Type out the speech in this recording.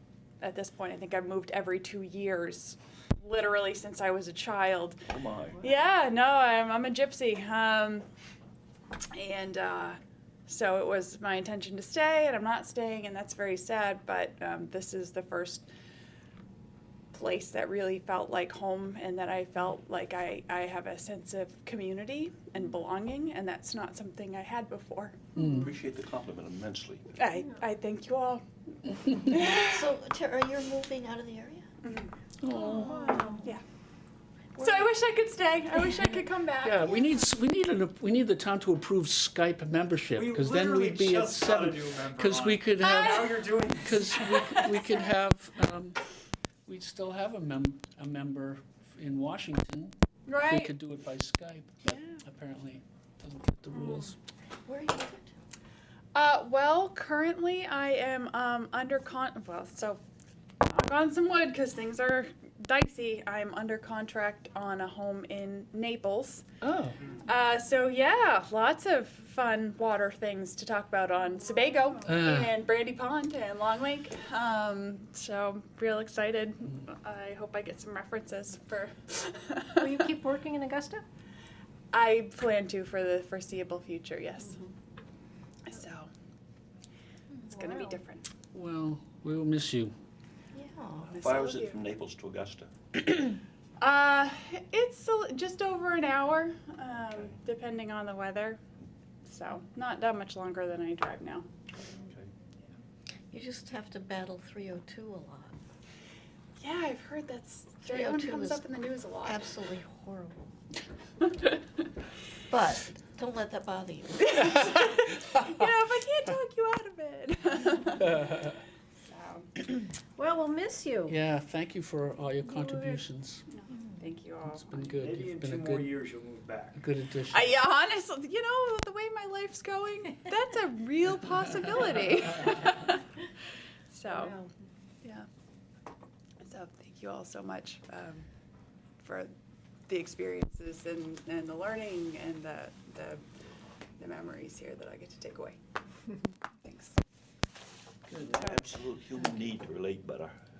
at this point I think I've moved every two years, literally since I was a child. Oh, my. Yeah, no, I'm, I'm a gypsy. Um, and uh, so it was my intention to stay, and I'm not staying, and that's very sad. But um, this is the first place that really felt like home, and that I felt like I, I have a sense of community and belonging, and that's not something I had before. Appreciate the compliment immensely. I, I thank you all. So Tara, you're moving out of the area? Mm-hmm. Oh, Oh, So I wish I could stay. I wish I could come back. Yeah, we need, s- we need, an we need the town to approve Skype membership, We because then we'd literally be at just gotta seven. do a member Because we line. could have, Now you're doing because we could have, um, we'd still have a mem, a member in Washington. If we Right? could do it by Skype, but apparently doesn't fit the rules. Where are you moving to? Uh, well, currently I am um, under con. Well, so knock on some wood because things are dicey. I'm under contract on a home in Naples. Oh, Uh, so yeah, lots of fun water things to talk about on Sebago Ah. and Brandy Pond and Long Lake. Um, so real excited. I hope I get some references for. Will you keep working in Augusta? I plan to for the foreseeable future, yes. So it's going to be Wow. different. well, we will miss you. Yeah. Miss Why all was of it you. from Naples to Augusta? Uh, it's a l- just over an hour, um, depending on the weather. So not that much longer than I drive now. You just have to battle three oh two a lot. Yeah, I've heard that's that one 302 comes is- up in the news a lot. Absolutely horrible. But don't let that bother you. you know, if I can't talk you out of it. so, Well, we'll miss you. Yeah, thank you for all your contributions. thank you all. It's been good. Maybe in You've been two a more good, years you'll move back. a good addition. I yeah, honestly, you know, the way my life's going, that's a real possibility. so, Wow. yeah. So, thank you all so much um, for the experiences and, and the learning and the, the, the memories here that I get to take away. Thanks. Absolute human need to relate better.